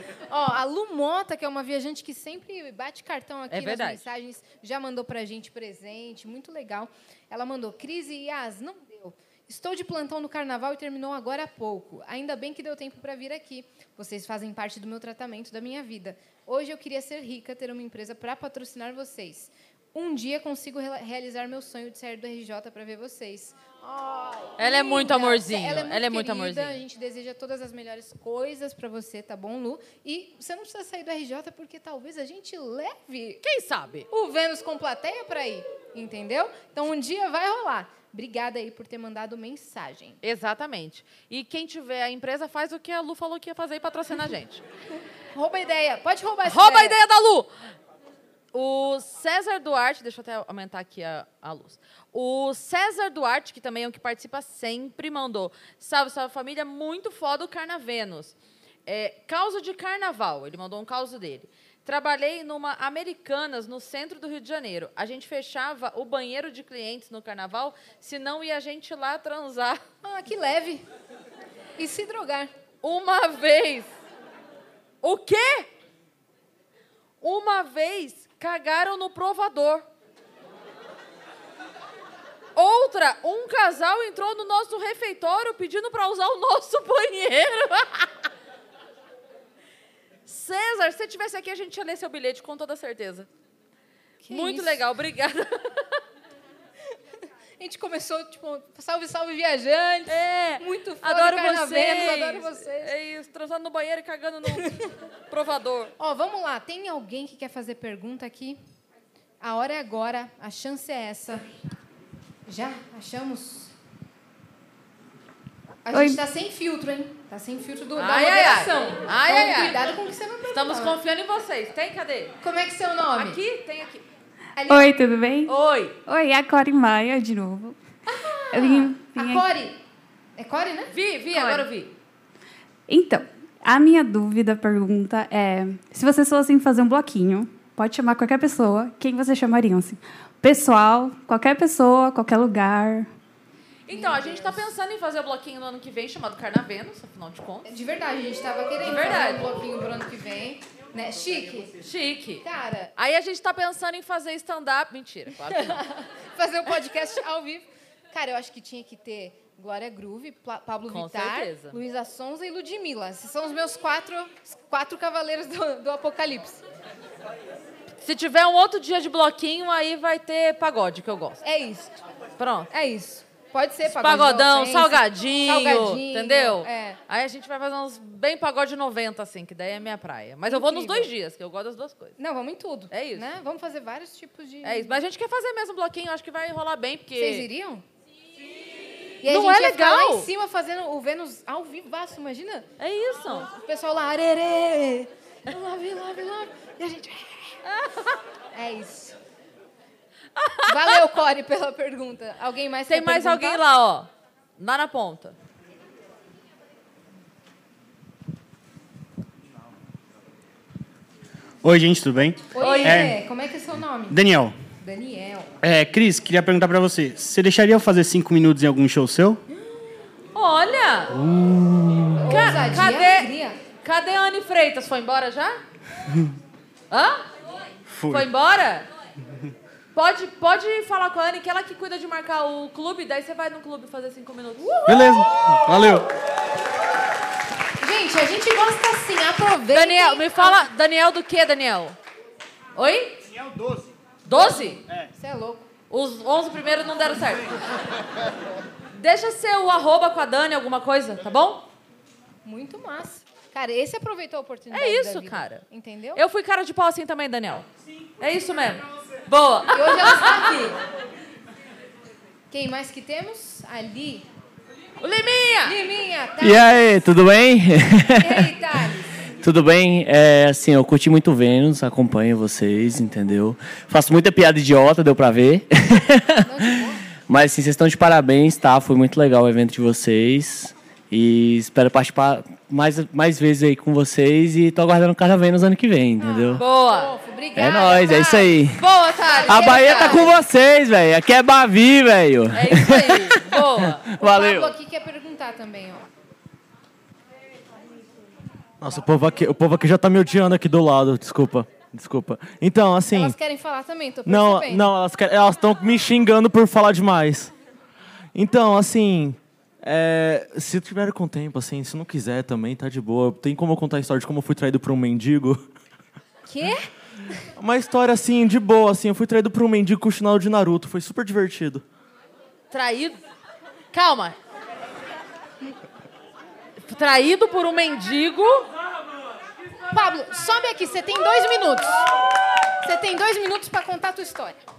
Ó, a Lu Mota, que é uma viajante que sempre bate cartão aqui É nas verdade. mensagens, já mandou pra gente presente, muito legal. Ela mandou, crise e as não deu. Estou de plantão no carnaval e terminou agora há pouco. Ainda bem que deu tempo pra vir aqui. Vocês fazem parte do meu tratamento, da minha vida. Hoje eu queria ser rica, ter uma empresa pra patrocinar vocês. Um dia consigo rela- realizar meu sonho de sair do RJ pra ver vocês. Ai, Ela é muito linda. amorzinho, ela é muito querida, amorzinho. a gente deseja todas as melhores coisas pra você, tá bom, Lu? E você não precisa sair do RJ porque talvez a gente leve. Quem sabe? O Vênus com plateia pra ir, entendeu? Então um dia vai rolar. Obrigada aí por ter mandado mensagem. Exatamente. E quem tiver a empresa faz o que a Lu falou que ia fazer e patrocina a gente. Rouba a ideia. Pode roubar essa Rouba a ideia. ideia da Lu! O César Duarte, deixa eu até aumentar aqui a, a luz. O César Duarte, que também é um que participa sempre, mandou. Salve, salve família, muito foda o Carnavenos. É, causa de carnaval, ele mandou um causa dele. Trabalhei numa Americanas, no centro do Rio de Janeiro. A gente fechava o banheiro de clientes no carnaval, senão ia a gente lá transar. Ah, que leve. E se drogar. Uma vez. O quê? Uma vez cagaram no provador. Outra, um casal entrou no nosso refeitório pedindo para usar o nosso banheiro. César, se você tivesse aqui, a gente ia ler seu bilhete, com toda certeza. Muito isso? legal, obrigada. A gente começou, tipo, salve, salve, viajantes. É. Muito foda Adoro o Carnavenos, vocês. adoro vocês. É isso, transando no banheiro e cagando no provador. Ó, vamos lá. Tem alguém que quer fazer pergunta aqui? A hora é agora, a chance é essa. Já? Achamos? A Oi. gente tá sem filtro, hein? Tá sem filtro do, Ai, da ai, ai. moderação. Ai, então, ai, ai. cuidado com o que você vai perguntar. Estamos confiando em vocês. Tem? Cadê? Como é que é seu nome? Aqui? Tem aqui. Oi, tudo bem? Oi. Oi, é a Core Maia de novo. eu vim, vim Ah, A Core. É Core, né? Vi, vi, Core. agora eu vi. Então, a minha dúvida, pergunta é: se vocês fossem fazer um bloquinho, pode chamar qualquer pessoa, quem vocês chamariam? Assim? Pessoal, qualquer pessoa, qualquer lugar. Então, a gente tá pensando em fazer o bloquinho no ano que vem, chamado Carnavenos, afinal de contas. De verdade, a gente tava querendo De verdade. fazer um bloquinho pro ano que vem. Né? Chique. Chique. Cara. Aí a gente tá pensando em fazer stand-up. Mentira, claro que não. fazer um podcast ao vivo. Cara, eu acho que tinha que ter Glória Groove, Pla- Pablo Com Vittar, certeza. Luísa Sonza e Ludmilla. Esses são os meus quatro, os quatro cavaleiros do, do apocalipse. Se tiver um outro dia de bloquinho, aí vai ter pagode, que eu gosto. É isso. Pronto. É isso. Pode ser pagodão. Pagodão, tem, salgadinho, salgadinho, entendeu? É. Aí a gente vai fazer uns bem pagode 90, assim, que daí é minha praia. Mas eu vou nos Incrível. dois dias, que eu gosto das duas coisas. Não, vamos em tudo. É isso. Né? Vamos fazer vários tipos de. É isso. Mas a gente quer fazer mesmo um bloquinho, acho que vai rolar bem, porque. Vocês iriam? E aí Não a gente é ia ficar lá legal? em cima fazendo o Vênus ao vivaço, imagina? É isso. O pessoal lá, arerê! Love, love, love. E a gente. É isso. Valeu, Core, pela pergunta. Alguém mais Tem quer mais perguntar? alguém lá, ó. Lá na ponta. Oi, gente, tudo bem? Oi, É, como é que é seu nome? Daniel. Daniel. é, Cris, queria perguntar pra você. Você deixaria eu fazer cinco minutos em algum show seu? Olha! Ca- Ousadia, cadê, alegria. cadê a Anne Freitas? Foi embora já? Hã? Fui. Foi embora? Pode, pode falar com a Anne, que ela que cuida de marcar o clube, daí você vai no clube fazer cinco minutos. Uh, Beleza, valeu. Gente, a gente gosta assim, aproveita. Daniel, me fala, Daniel do que, Daniel? Oi? Daniel 12. 12? É. Você é louco. Os 11 primeiros não deram certo. Deixa seu arroba com a Dani, alguma coisa, tá bom? Muito massa. Cara, esse aproveitou a oportunidade. É da isso, vida, cara. Entendeu? Eu fui cara de pau assim também, Daniel. Sim. É isso mesmo. Boa. E hoje ela está aqui. Quem mais que temos? Ali. O Liminha! Liminha, tá? E aí, tudo bem? aí, Thales? tudo bem? É, assim, eu curti muito Vênus, acompanho vocês, entendeu? Faço muita piada idiota, deu pra ver. Mas, assim, vocês estão de parabéns, tá? Foi muito legal o evento de vocês. E espero participar mais, mais vezes aí com vocês. E tô aguardando o Carna Vênus ano que vem, entendeu? Ah, Boa. é nóis, é isso aí. Boa, Thales. A Bahia tá com vocês, velho. Aqui é Bavi, velho. É isso aí. Boa. O Valeu. Pablo aqui quer perguntar também, ó. Nossa, o povo, aqui, o povo aqui já tá me odiando aqui do lado, desculpa. Desculpa. Então, assim. Elas querem falar também, tô Não, percebendo. não, elas querem- elas estão me xingando por falar demais. Então, assim, é, se tiver com tempo, assim, se não quiser também, tá de boa. Tem como eu contar a história de como eu fui traído por um mendigo? Quê? Uma história assim, de boa, assim, eu fui traído por um mendigo com o chinelo de Naruto, foi super divertido. Traído. Calma. Traído por um mendigo. Pablo, sobe aqui, você tem dois minutos. Você tem dois minutos pra contar a tua história.